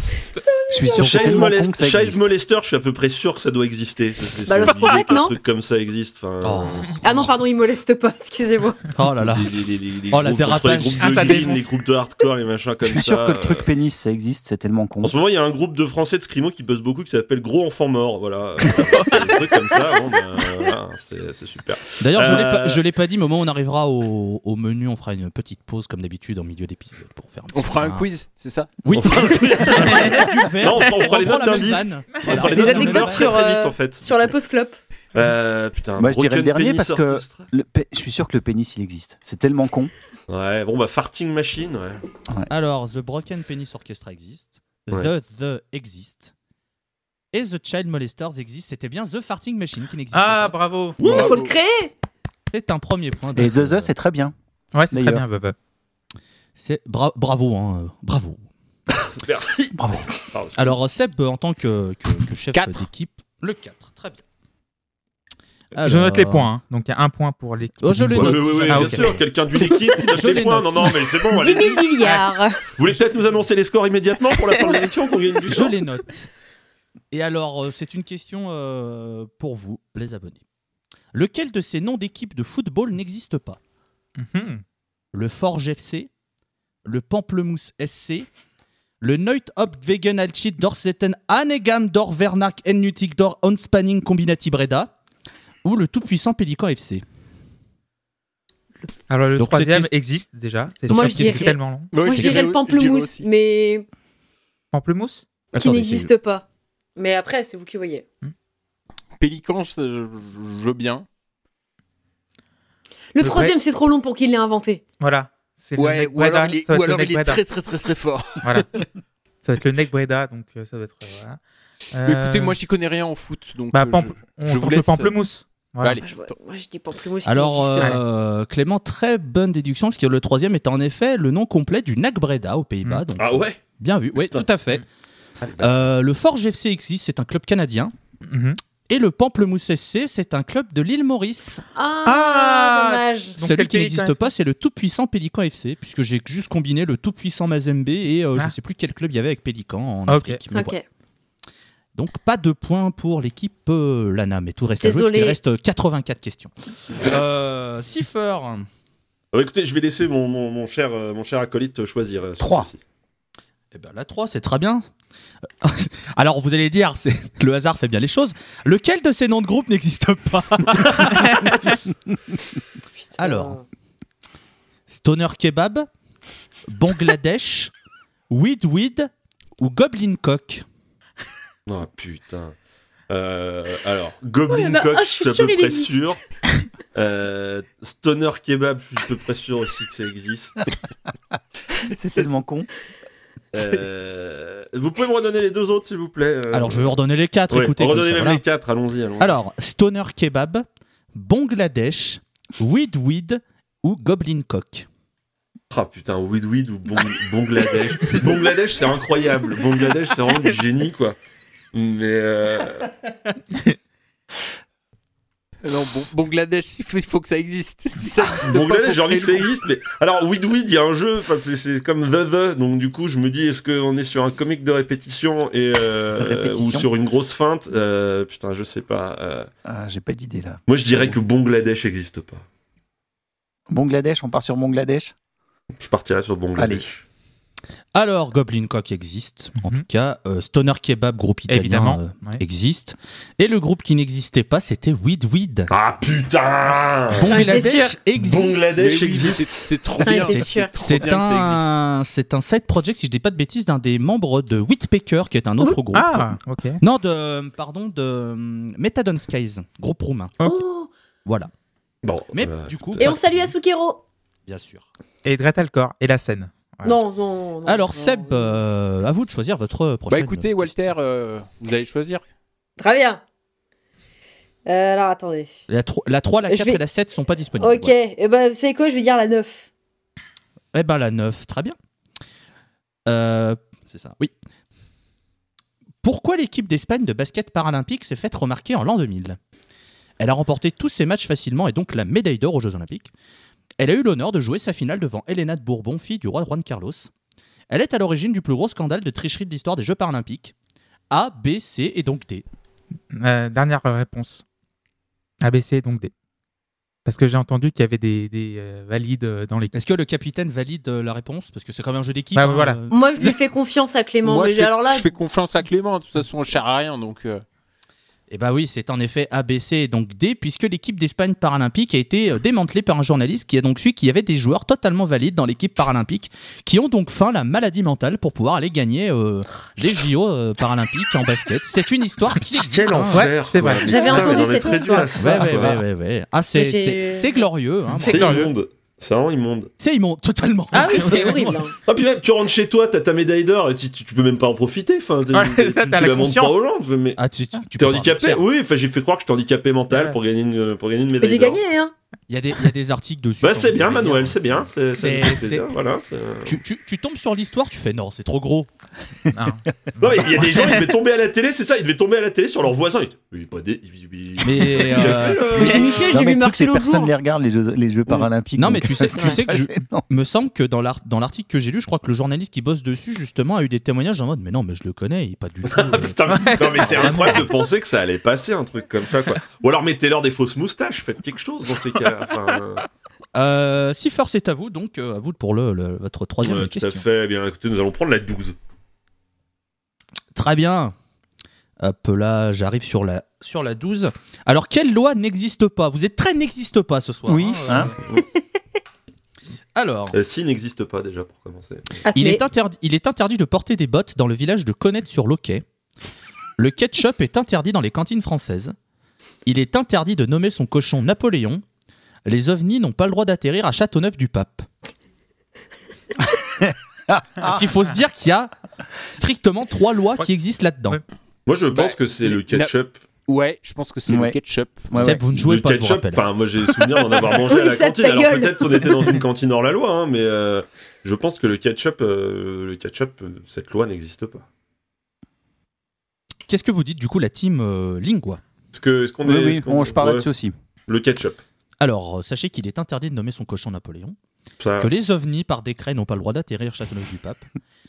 Je suis sûr que c'est Child, tellement Molest- con que ça Child existe. Molester, je suis à peu près sûr que ça doit exister. C'est- C'est Bah, c'est le obligé Fortnite, qu'un non truc comme ça existe. Enfin, Oh, Ah non, pardon, il moleste pas, excusez-moi. Oh là là. Les, les- les- les Oh, groupes, la entre les dérapage. groupes Ah, de ça green, défonce. les groupes de hardcore, les machins Je comme ça. suis sûr que le truc euh, pénis, ça existe. C'est tellement con. En ce moment, il y a un groupe de français de scrimo qui bosse beaucoup qui s'appelle Gros Enfant Mort. Voilà. Euh, des trucs comme ça. Bon, ben, voilà, c'est c'est super. D'ailleurs, je l'ai Euh. pas- je l'ai pas dit, mais au moment où on arrivera au, au menu, on fera une petite pause comme d'habitude en milieu d'épisode pour faire. On fera un quiz. quiz, c'est ça Oui. On fera un Tu le fais. Non, on fera- on fera les reprend notes la même d'indice. vanne. On Voilà. parle Les d'un anecdotes honneur très, sur, très euh, vite, en fait. Sur la pause clope. Euh, putain, Moi, je dirais le Broken dernier Penis parce que- Orchestra. Le pe- Je suis sûr que le pénis, il existe. C'est tellement con. Ouais, bon, bah, Farting Machine, ouais. Alors, The Broken Penis Orchestra existe. Ouais. The The existe. Et The Child Molesters existe. C'était bien The Farting Machine qui n'existe Ah, pas. bravo Il faut le créer C'est un premier point. Et Donc, The euh, The, c'est très bien. Ouais, c'est très D'ailleurs. bien, Baba. c'est bra- bravo, hein, euh, bravo. Merci. Bravo. Pardon. Alors, euh, Seb, euh, en tant que, que- que chef Quatre. d'équipe, le 4. Très Euh, bien. Je note les Alors- points. hein. Donc, il y a un point pour l'équipe. Oh, je les Oui, note. oui, oui, oui, Ah, bien ok. sûr, quelqu'un d'une équipe, Je des les points. Non, note. non, mais c'est bon, 10 allez. 000 milliards Vous voulez peut-être nous annoncer les scores immédiatement pour la fin de l'émission qu'on gagne du Je temps les note. Et alors, euh, c'est une question euh, pour vous, les abonnés. Lequel de ces noms d'équipes de football n'existe pas Mhm. le Forge FC, le Pamplemousse SC, le Neut Wegen Alchit Dorseten Anegam Dor Vernach Ennutig Dor Onspanning Combinati Breda ou le tout-puissant Pélican FC. Alors, le Donc, troisième c'était- existe déjà. C'est Moi, sûr je qu'il est dirais- tellement long. Moi je dirais le pamplemousse, mais Pamplemousse qui n'existe pas. Mais après, c'est vous qui voyez. Pélican, je, je- je veux bien. Le Le vrai- troisième, c'est trop long pour qu'il l'ait inventé. Voilà. C'est le neck ou alors Breda. il est, Ça va ou être le alors neck il est Breda. très très très très fort. Voilà. Ça va être le neck Breda, donc euh, ça va être. euh, voilà. Mais écoutez, Euh, moi j'y connais rien en foot, donc. Bah, euh, pample- je- on je tente vous le laisse- pamplemousse. Voilà. Bah, allez. Moi, je, vois- moi, je dis pamplemousse. qui Alors, n'existe pas. euh, Clément, très bonne déduction, parce que le troisième est en effet le nom complet du NAC Breda aux Pays-Bas. Donc, Ah ouais bien vu, oui, tout à fait. Mm. Euh, le Forge FC existe, c'est un club canadien. Mhm. Et le Pamplemousse SC, c'est un club de l'île Maurice. Ah, Ah dommage. Donc, c'est Celui le qui Pélican n'existe FC. pas, c'est le tout-puissant Pélican FC, puisque j'ai juste combiné le tout-puissant Mazembe et euh, je Ah. ne sais plus quel club il y avait avec Pélican en Ah, ok. Afrique. mais voilà. Ok. Donc pas de points pour l'équipe euh, Lana, mais tout reste à jouer, parce Désolé. qu'il reste 84 questions. Euh, Cipher, Bah, Écoutez, je vais laisser mon, mon, mon cher, euh, mon cher acolyte choisir. euh, sur Trois. celle-ci. eh ben, la 3, c'est très bien. Alors vous allez dire, c'est- le hasard fait bien les choses. Lequel de ces noms de groupe n'existe pas Putain. Alors. Stoner Kebab, Bangladesh, Weed Weed ou Goblin Cock Oh putain. Euh, alors, Goblin Oh, il y en bah, a ah, Cock, un, je je suis suis à sûre, peu il près existe. sûr. Euh, Stoner Kebab, je suis à peu près sûr aussi que ça existe. C'est tellement con. Euh, vous pouvez me redonner les deux autres, s'il vous plaît euh, Alors je vais vous redonner les 4, Ouais, écoutez. comme redonnez ça, même voilà. les quatre, allons-y. allons-y. Alors, Stoner Kebab, Bangladesh, Weed Weed ou Goblin Cock Ah putain, Weed Weed ou Bong- Bangladesh. Bangladesh, c'est incroyable. Bangladesh, c'est vraiment du génie, quoi. Mais euh, Euh, Non, bon, Bangladesh, il faut, il faut que ça existe. Si ça existe Eh pas, faut Ah, Bangladesh, j'ai envie que ça prélever. existe. Mais alors, Weed Weed, il y a un jeu. Enfin, c'est- c'est comme The The. Donc, du coup, je me dis, est-ce qu'on est sur un comic de répétition et euh, Répétition. ou sur une grosse feinte Euh, Putain, je sais pas. euh. Ah, J'ai pas d'idée là. Moi, je dirais que Bangladesh n'existe pas. Bangladesh, on part sur Bangladesh Je partirais sur Bangladesh. Alors, Goblin Cock existe, en Mhm. tout cas. euh, Stoner Kebab, groupe italien, Évidemment. euh, Ouais. existe. Et le groupe qui n'existait pas, c'était Weed Weed. Ah putain T'es Bangladesh sûr existe. Bangladesh Mais oui, existe. c'est- C'est trop Ouais, bien. c'est sûr. trop bien C'est que ça un, c'est un side project, si je dis pas de bêtises, d'un des membres de Whitpecker, qui est un autre groupe. Ah, ok. Non, de, pardon, de euh, Metadon Skies, groupe roumain. Oh. Voilà. Bon, Mais euh, du coup, Et on salue Asukero. bien sûr. Et Dretalcor et la scène. Voilà. Non, non, non. Alors non. Seb, euh, à vous de choisir votre prochaine. Bah écoutez, Walter, euh, vous allez choisir. Très bien. Euh, alors, attendez. La, tro- la 3, la Je 4 vais- et la 7 sont pas disponibles. Ok, Ouais. et ben, vous savez quoi Je vais dire la 9. Eh ben la 9, très bien. Euh, c'est ça, oui. Pourquoi l'équipe d'Espagne de basket paralympique s'est faite remarquer en l'an 2000 Elle a remporté tous ses matchs facilement et donc la médaille d'or aux Jeux Olympiques. Elle a eu l'honneur de jouer sa finale devant Elena de Bourbon, fille du roi Juan Carlos. Elle est à l'origine du plus gros scandale de tricherie de l'histoire des Jeux paralympiques. A, B, C et donc D. Euh, dernière réponse. ABC, donc D. Parce que j'ai entendu qu'il y avait des, des, euh, valides euh, dans l'équipe. Est-ce que le capitaine valide euh, la réponse Parce que c'est quand même un jeu d'équipe. Bah, voilà. euh, Moi, je lui fais confiance à Clément. Moi, mais je fais, alors là, je fais confiance à Clément. De toute façon, on ne sert à rien. Donc, euh, Eh bah oui, c'est en effet ABC, donc D, puisque l'équipe d'Espagne paralympique a été euh, démantelée par un journaliste qui a donc su qu'il y avait des joueurs totalement valides dans l'équipe paralympique qui ont donc faim la maladie mentale pour pouvoir aller gagner euh, les JO euh, paralympiques en basket. C'est une histoire qui existe. Quel Ah, hein. enfer c'est quoi. vrai. Mais J'avais putain, mais entendu on est cette très dur à Ouais, ça, ouais, quoi. ouais, ouais, ouais. Ah, c'est, Mais j'ai- c'est, c'est glorieux. hein. C'est glorieux. immonde. C'est vraiment immonde. C'est immonde, totalement. Ah oui, C'est horrible. hein. Ah, puis même, tu rentres chez toi, t'as ta médaille d'or et tu, tu- tu peux même pas en profiter. Enfin, t'es- Ouais, tu, ça, tu t'as la la montres pas conscience. aux gens, tu veux, mais- Ah, tu, tu- tu T'es peux handicapé partir. Oui, enfin, j'ai fait croire que j'étais handicapé mental Ouais. pour, gagner une, pour gagner une Mais médaille j'ai d'or. gagné, hein. Il y, a des- il y a des articles dessus. Bah, sur c'est des bien, délires. hein. Manuel, c'est bien. C'est C'est- c'est- c'est- c'est- voilà. c'est- Tu, tu- tu tombes sur l'histoire, tu fais non, c'est trop gros. Non, il y a des gens qui devaient tomber à la télé, c'est ça, ils devaient tomber à la télé sur leur voisin. Ils- Il est pas dé- il- il- il- Mais. euh, Mais j'ai niqué, j'ai Non, mais le vu truc, marquer c'est l'autre personne jour. ne les regarde, les Jeux, les jeux Paralympiques. Non, mais donc, euh, tu sais, c'est tu sais pas que je- gênant. me semble que dans l'art- dans l'article que j'ai lu, je crois que le journaliste qui bosse dessus justement a eu des témoignages en mode mais non mais je le connais, il est pas du tout. euh, Ah, Putain, mais- non mais c'est incroyable de penser que ça allait passer un truc comme ça quoi. Ou alors mettez-leur des fausses moustaches, faites quelque chose dans ces cas. Enfin, Euh, si force est à vous, donc euh, à vous pour le, le- votre troisième euh, tout à question. fait. Bien écoutez, nous allons prendre la 12. Très bien. Hop là, j'arrive sur la sur la 12. Alors quelle loi n'existe pas Vous êtes très n'existe pas ce soir. Oui, hein, hein. euh. Alors, Euh, si n'existe pas déjà pour commencer. Ah, il mais- est, interdit, il est interdit de porter des bottes dans le village de Connette sur Loquet. Le ketchup est interdit dans les cantines françaises. Il est interdit de nommer son cochon Napoléon. Les ovnis n'ont pas le droit d'atterrir à Châteauneuf-du-Pape. Donc il faut se dire qu'il y a strictement trois lois qui existent là-dedans. Ouais. Moi je Bah, pense que c'est le la- ketchup. Ouais, je pense que c'est Ouais. le ketchup. Ouais, ouais. Seb, vous ne jouez le pas, je vous ketchup. rappelle. Enfin, moi j'ai souvenir d'en avoir mangé Oui, à la ça, cantine. ta Alors gueule. peut-être qu'on était dans une cantine hors la loi, hein, mais euh, je pense que le ketchup, euh, le ketchup, euh, cette loi n'existe pas. Qu'est-ce que vous dites du coup la team euh, Lingua Est-ce que, est-ce qu'on Oui, est, oui, est-ce qu'on- bon, je parle ouais, là-dessus aussi. Le ketchup. Alors, euh, sachez qu'il est interdit de nommer son cochon Napoléon. Ça, que les ovnis par décret n'ont pas le droit d'atterrir Châteauneuf du Pape